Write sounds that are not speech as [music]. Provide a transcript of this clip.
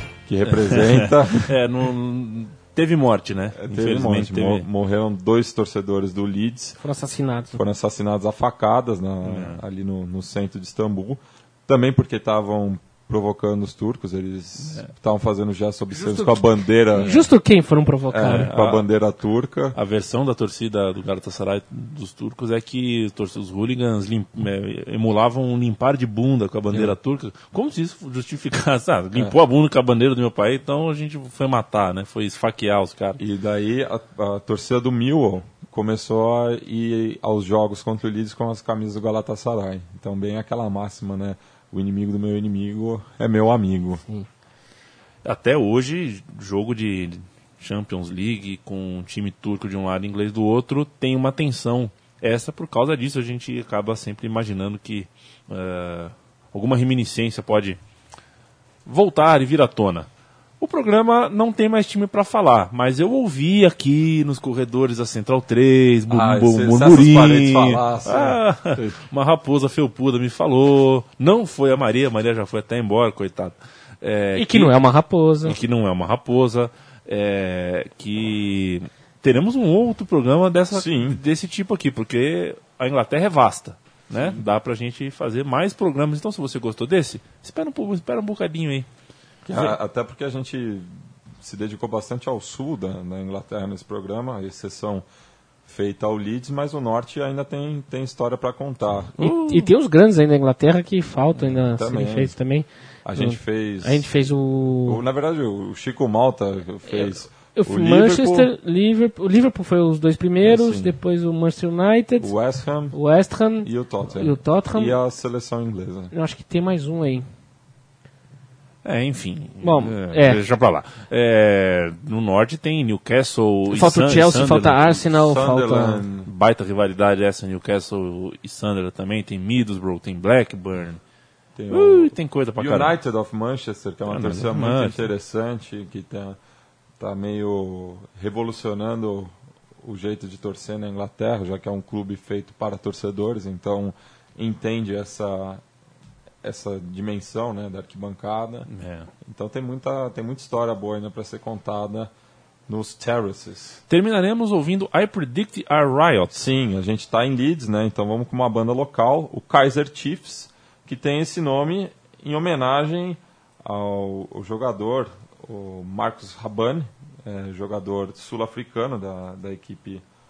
que representa. [laughs] É, não, teve morte, né? Teve um Infelizmente monte. teve. Mo- Morreram dois torcedores do Leeds, Foram assassinados. foram assassinados a facadas na- ali no, no centro de Istambul. Também porque estavam provocando os turcos. Eles É. estavam fazendo gestos obscenos com a bandeira, Justo quem foram provocar. é, com a bandeira turca. A versão da torcida do Galatasaray dos turcos é que os hooligans lim- é, emulavam um limpar de bunda com a bandeira turca, como se isso justificasse. [laughs] Ah, limpou a bunda com a bandeira do meu país, então a gente foi matar, né? Foi esfaquear os caras. E daí a, a torcida do Millwall começou a ir aos jogos contra o Leeds com as camisas do Galatasaray. Então bem aquela máxima, né? O inimigo do meu inimigo é meu amigo. Até hoje, jogo de Champions League com um time turco de um lado e inglês do outro tem uma tensão. Essa, por causa disso, a gente acaba sempre imaginando que eh, alguma reminiscência pode voltar e vir à tona. O programa não tem mais time para falar, mas eu ouvi aqui nos corredores da Central 3, bu- Ah, bu- se- se murmurinho. falassem. Ah, uma raposa felpuda me falou. Não foi a Maria, a Maria já foi até embora, coitado. É, E que não é uma raposa. e que não é uma raposa, é, que teremos um outro programa dessa, Sim. desse tipo aqui, porque a Inglaterra é vasta, né? Dá pra gente fazer mais programas. Então, se você gostou desse, espera um, pouco- espera um bocadinho aí. A- Até porque a gente se dedicou bastante ao sul da, da Inglaterra nesse programa, a exceção feita ao Leeds, mas o norte ainda tem, tem história para contar. E, e tem os grandes aí da Inglaterra que faltam ainda Também. serem feitos também. A gente fez. A gente fez o. o- na verdade, o Chico Malta fez. Eu o fui Manchester, Liverpool. O Liverpool foi os dois primeiros, depois o Manchester United, o West Ham o West Ham. e o Tottenham. e o Tottenham. E a seleção inglesa. Eu acho que tem mais um aí. É, enfim. Bom, é, é. Deixa pra lá. É, no norte tem Newcastle e Falta o Sun- Chelsea, falta Sunderland. Arsenal, falta. Baita rivalidade essa, Newcastle e Sunderland também. Tem Middlesbrough, tem Blackburn. tem Ui, o tem coisa pra caramba. United of Manchester, que é uma United torcida of muito Manchester. interessante, que tá, tá meio revolucionando o jeito de torcer na Inglaterra, já que é um clube feito para torcedores, então entende essa essa dimensão né, da arquibancada. É. Então tem muita, tem muita história boa ainda para ser contada nos terraces. Terminaremos ouvindo I Predict a Riot. Sim, a gente está em Leeds, né? Então vamos com uma banda local, o Kaiser Chiefs, que tem esse nome em homenagem ao, ao jogador, o Marcos Rabanne, é, jogador sul-africano da, da equipe